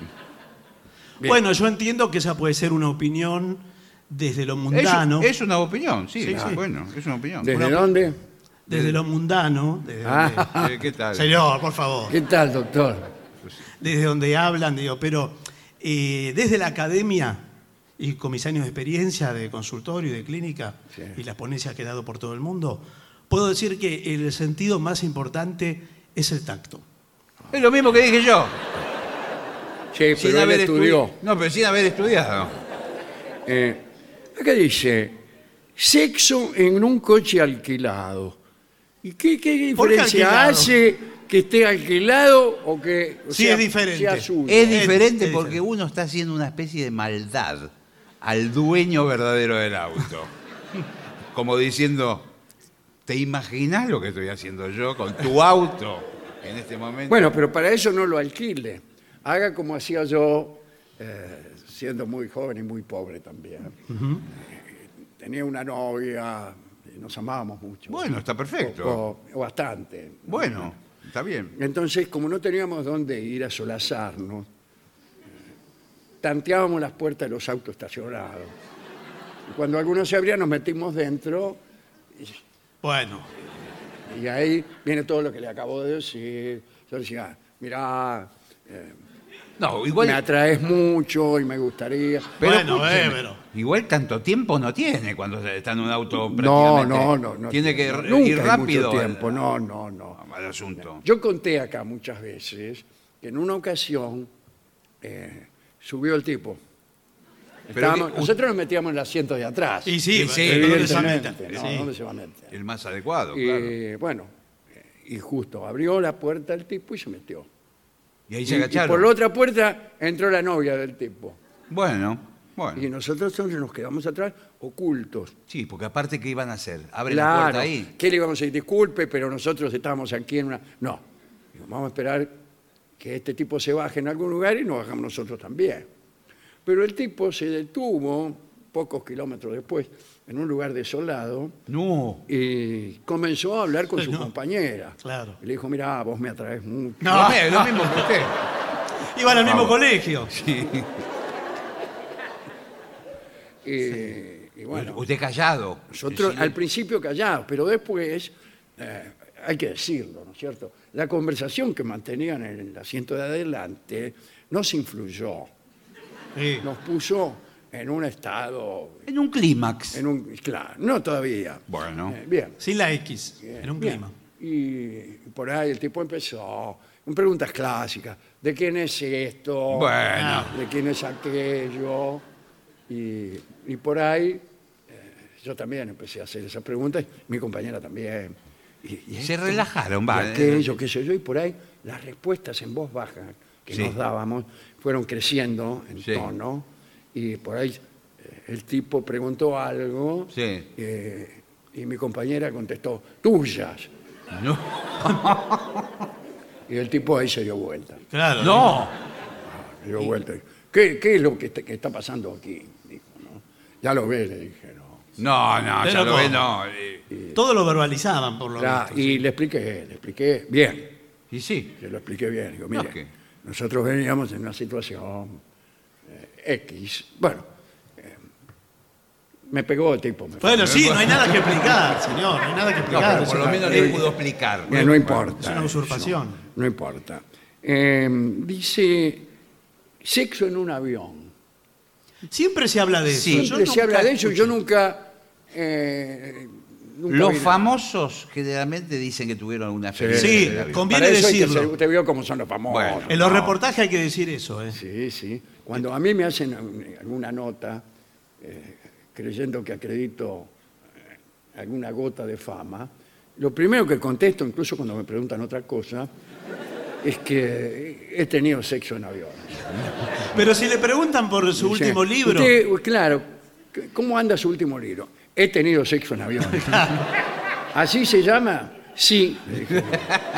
Bien. Bueno, yo entiendo que esa puede ser una opinión desde lo Es, mundano. es una opinión, sí, ah, Sí, sí. bueno, es una opinión. ¿Desde Una- dónde? Desde lo mundano. Desde donde- Ah, Eh, ¿Qué tal? Señor, por favor. ¿Qué tal, doctor? desde donde hablan, digo, pero eh, desde la academia y con mis años de experiencia de consultorio y de clínica y las ponencias que he dado por todo el mundo, puedo decir que el sentido más importante es el tacto. Es lo mismo que dije yo. Sí, Sin pero él haber estudió. estudi- No, pero sin haber estudiado. Eh, acá dice, sexo en un coche alquilado. ¿Y qué, qué ¿Por qué diferencia alquilado? hace que esté alquilado o que o Sí, sea- es diferente. sea suyo? Es Es- diferente es porque diferente. uno está haciendo una especie de maldad al dueño verdadero del auto. Como diciendo, ¿te imaginas lo que estoy haciendo yo con tu auto en este momento? Bueno, pero para eso no lo alquile. Haga como hacía yo, eh, siendo muy joven y muy pobre también. Eh, Tenía una novia, y nos amábamos mucho. Bueno, está perfecto. O, o bastante. Bueno, está bien. Entonces, como no teníamos dónde ir a solazarnos, tanteábamos las puertas de los autos estacionados. Y Cuando algunos se abrían, nos metimos dentro Bueno, y ahí viene todo lo que le acabo de decir. Yo decía, mirá, eh, No, me igual, atraes mucho y me gustaría. pero Bueno, eh, escúcheme, pero- igual tanto tiempo no tiene cuando se- está en un auto No, prácticamente. no, no, no. Tiene que no, ir- nunca ir hay rápido Mucho al- tiempo. No, no, no. al asunto. Yo conté acá muchas veces que en una ocasión eh, subió el tipo. Pero Estábamos- que- nosotros nos metíamos en el asiento de atrás. Y sí, Y sí, evidentemente. Evidentemente, Sí. ¿no? ¿Dónde se va a meter? El más adecuado, claro. Eh, Bueno, eh, y justo abrió la puerta el tipo y se metió. Y ahí Y, se y agacharon. por la otra puerta entró la novia del tipo. Bueno, bueno. Y nosotros entonces nos quedamos atrás ocultos. Sí, porque aparte, ¿qué iban a hacer? Abre la claro, puerta ahí. ¿qué le íbamos a decir? Disculpe, pero nosotros estábamos aquí en una... No, Digo, vamos a esperar que este tipo se baje en algún lugar y nos bajamos nosotros también. Pero el tipo se detuvo pocos kilómetros después en un lugar desolado No. y comenzó a hablar con su No. compañera. Claro. Y le dijo, mira, vos me atraes mucho. No. Lo me- Lo mismo que usted. Iban al mismo favor. colegio. Eh, Y bueno, Usted callado. Nosotros al principio callados, pero después, eh, hay que decirlo, ¿no es cierto? La conversación que mantenían en el asiento de adelante nos influyó, Sí. nos puso en un estado, En un clímax. en un... Claro, no todavía. Bueno. Eh, bien. Sin la X. en un bien. clima. Y por ahí el tipo empezó, con preguntas clásicas, ¿de quién es esto? Bueno. de quién es aquello. Y, y por ahí eh, yo también empecé a hacer esas preguntas, mi compañera también. Y, y Se esto, relajaron, y va. aquello, qué sé yo, y por ahí las respuestas en voz baja que Sí. nos dábamos fueron creciendo en Sí. tono, y por ahí eh, el tipo preguntó algo, Sí. eh, y mi compañera contestó, tuyas. No. Y el tipo ahí se dio vuelta. Claro. No. Le dio vuelta. ¿Qué, qué es lo que, te- que está pasando aquí? Dijo, ¿no? Ya lo ve, le dije, no. No, no, ya Pero lo ve, ¿cómo? no. Eh, Todo lo verbalizaban, por lo Ya, menos. y le expliqué, le expliqué bien, Y sí. se lo expliqué bien. Digo, mire, Ok. nosotros veníamos en una situación eh, X. Bueno, eh, me pegó el tipo. me Bueno, sí, Bueno. no hay nada que explicar, señor. No hay nada que No, explicar. pero por lo señor. menos le pudo explicar. Bueno, no importa. es una usurpación. eso, No, importa. Eh, dice, sexo en un avión. Siempre se habla de eso. Sí. Yo Siempre se nunca habla de eso y yo escuché. nunca... eh, nunca vi Los nada. famosos generalmente dicen que tuvieron alguna experiencia. Sí, en el avión. con- Para Conviene eso hay que decirlo. ser- usted vio cómo son los famosos. Bueno. En los reportajes hay que decir eso, ¿eh? Sí, sí. Cuando a mí me hacen un- alguna nota eh, creyendo que acredito eh, alguna gota de fama, lo primero que contesto, incluso cuando me preguntan otra cosa, es que he tenido sexo en aviones. Pero si le preguntan por su Dice, último libro, "Usted, u- claro, c- ¿cómo anda su último libro? He tenido sexo en aviones. ¿Así se llama? Sí. le dije.